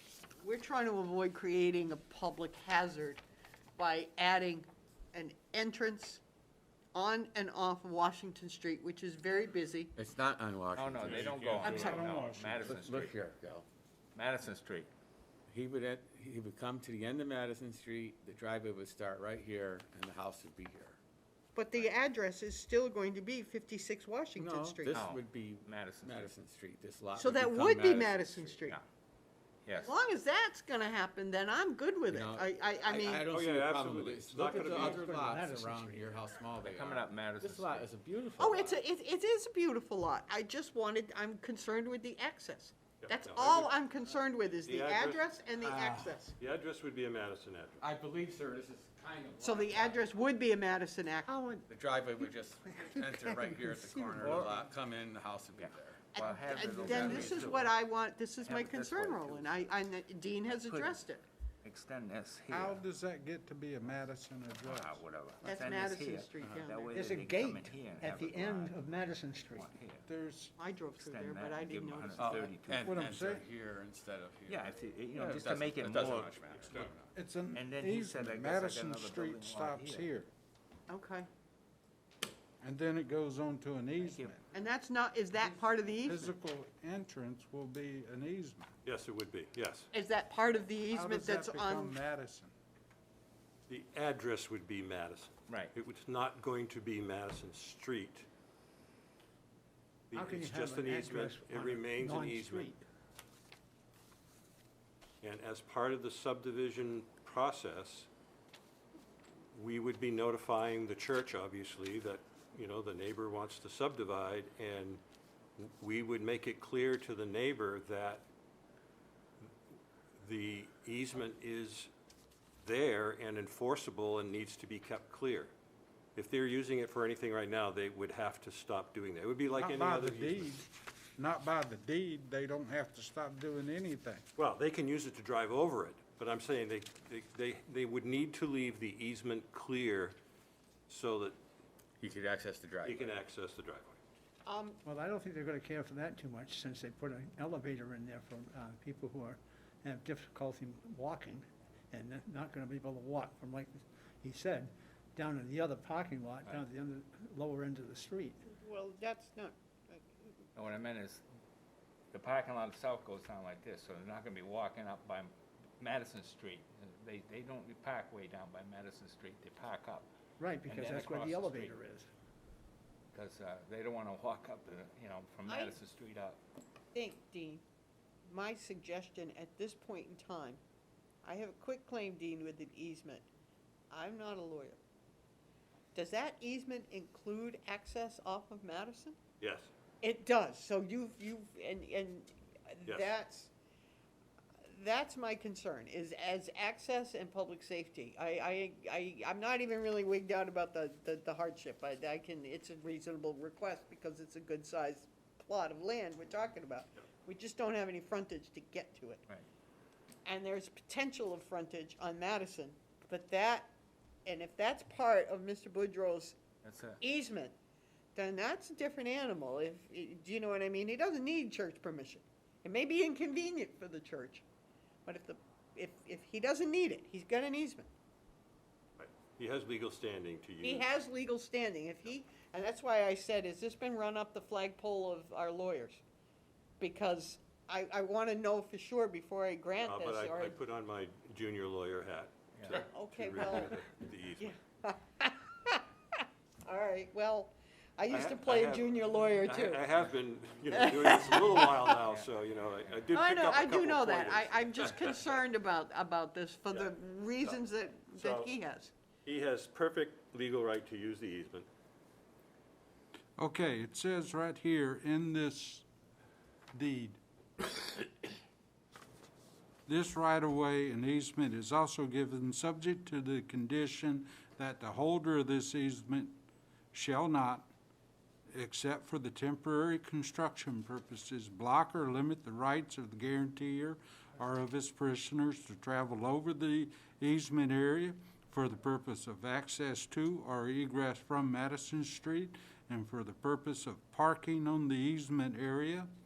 we're trying to avoid creating a public hazard by adding an entrance on and off Washington Street, which is very busy. It's not on Oh, No, Washington. no, they Street. don't go on. I'm sorry. No, Madison Look- Look Street, here, Gal. Madison Street. He would, en- he would come to the end of Madison Street, the driveway would start right here, and the house would be here. But the address is still going to be 56 No, Washington Street. this No. would be Madison Street. Madison Street, this lot. So that become would be Madison Street. Yeah. Yes. As long as that's gonna happen, then I'm good with it. You know, I, I, I mean, I don't Oh, see yeah, a problem with absolutely. this. It's Look not at gonna the be- other it's gonna be lots Madison around Street. here, how small they are. Coming up Madison This lot is Street. a beautiful oh, lot. it's, a it, it is a beautiful lot. I just wanted, I'm concerned with the access. Yeah, That's no, I all would- I'm concerned with, is the The address- address and the access. The address would be a Madison address. I believe, sir, this is kind of. So the like- address would be a Madison access. How would- The driveway would just enter right here at the corner of the lot, come in, the house would be there. Well, have it And over Then that this way, is too. what I want, this is Have my it this concern, way, too. Roland. I, I, Dean has addressed it. Extend this here. How does that get to be a Madison address? Ah, whatever. That's Extend this Madison here. Street Uh-huh. down That there. way There's they a can come in gate here and at have the a end garage. of Madison Street. One here. There's, I drove through Extend there, but that I and give didn't 'em a notice. hundred it. Thirty-two. Uh, And What I'm enter saying. here instead of here. Yeah, if you, you Yeah, know, it just to doesn't- make it It doesn't more. much matter. it's an And then he said, I easement, guess I got Madison another Street building lot stops here. here, Okay. and then it goes on to an easement. And that's not, is that part of the easement? Physical entrance will be an easement. Yes, it would be, yes. Is that part of the How easement does that's that become on, Madison? The address would be Madison. Right. It was not going to be Madison Street. The- How can you It's have just an an easement. address It on a remains an easement. non-street? And as part of the subdivision process, we would be notifying the church, obviously, that, you know, the neighbor wants to subdivide, and we would make it clear to the neighbor that the easement is there and enforceable and needs to be kept clear. If they're using it for anything right now, they would have to stop doing that. It would be like Not any by other the easement. deed, not by the deed, they don't have to stop doing anything. Well, they can use it to drive over it, but I'm saying they, they- they, they would need to leave the easement clear so that You could access the you driveway. can access the driveway. um, Well, I don't think they're gonna care for that too much, since they put an elevator in there for, uh, people who are, have difficulty walking, and they're not gonna be able to walk from, like he said, down in the other parking lot, down at the end, of- lower end of the street. well, that's not, And what I meant is, the parking lot itself goes down like this, so they're not gonna be walking up by Madison Street. They, they don't park way down by Madison Street, they park up, Right, And because then that's where across the the street. elevator is. because, uh, they don't wanna walk up, the- you know, from I- Madison Street up. think, Dean, my suggestion at this point in time, I have a quick claim, Dean, with an easement. I'm not a lawyer. Does that easement include access off of Madison? Yes. It does, so you've, you've, and, and Yes. that's, that's my concern, is as access and public safety. I, I, I, I'm not even really wigged out about the, the the hardship, I, I can, it's a reasonable request because it's a good-sized plot of land we're talking about. We just don't have any frontage to get to it. Right. And there's potential of frontage on Madison, but that, and if that's part of Mr. Boudreaux's That's it. easement, then that's a different animal. If, do you know what I mean? He doesn't need church permission. It may be inconvenient for the church, but if the, if, if he doesn't need it, he's got an easement. Right. He has legal standing to use. He has legal standing. If he, and that's why I said, has this been run up the flagpole of our lawyers? Because I, I wanna know for sure before I grant Uh, this But or. I, I put on my junior lawyer hat to- Yeah. Okay, to well, review the- the yeah. easement. All right, well, I used ha- to I play a have- junior lawyer I- too. I have been, you know, doing this a little while now, so, you know, I I did pick I up a know, I couple do know that. I, pointers. I'm just concerned about, about this for the reasons that, that So- he has. He has perfect legal right to use the easement. Okay, it says right here in this deed, this right-of-way and easement is also given subject to the condition that the holder of this easement shall not, except for the temporary construction purposes, block or limit the rights of the guarantor or of his prisoners to travel over the easement area for the purpose of access to or egress from Madison Street and for the purpose of parking on the easement area,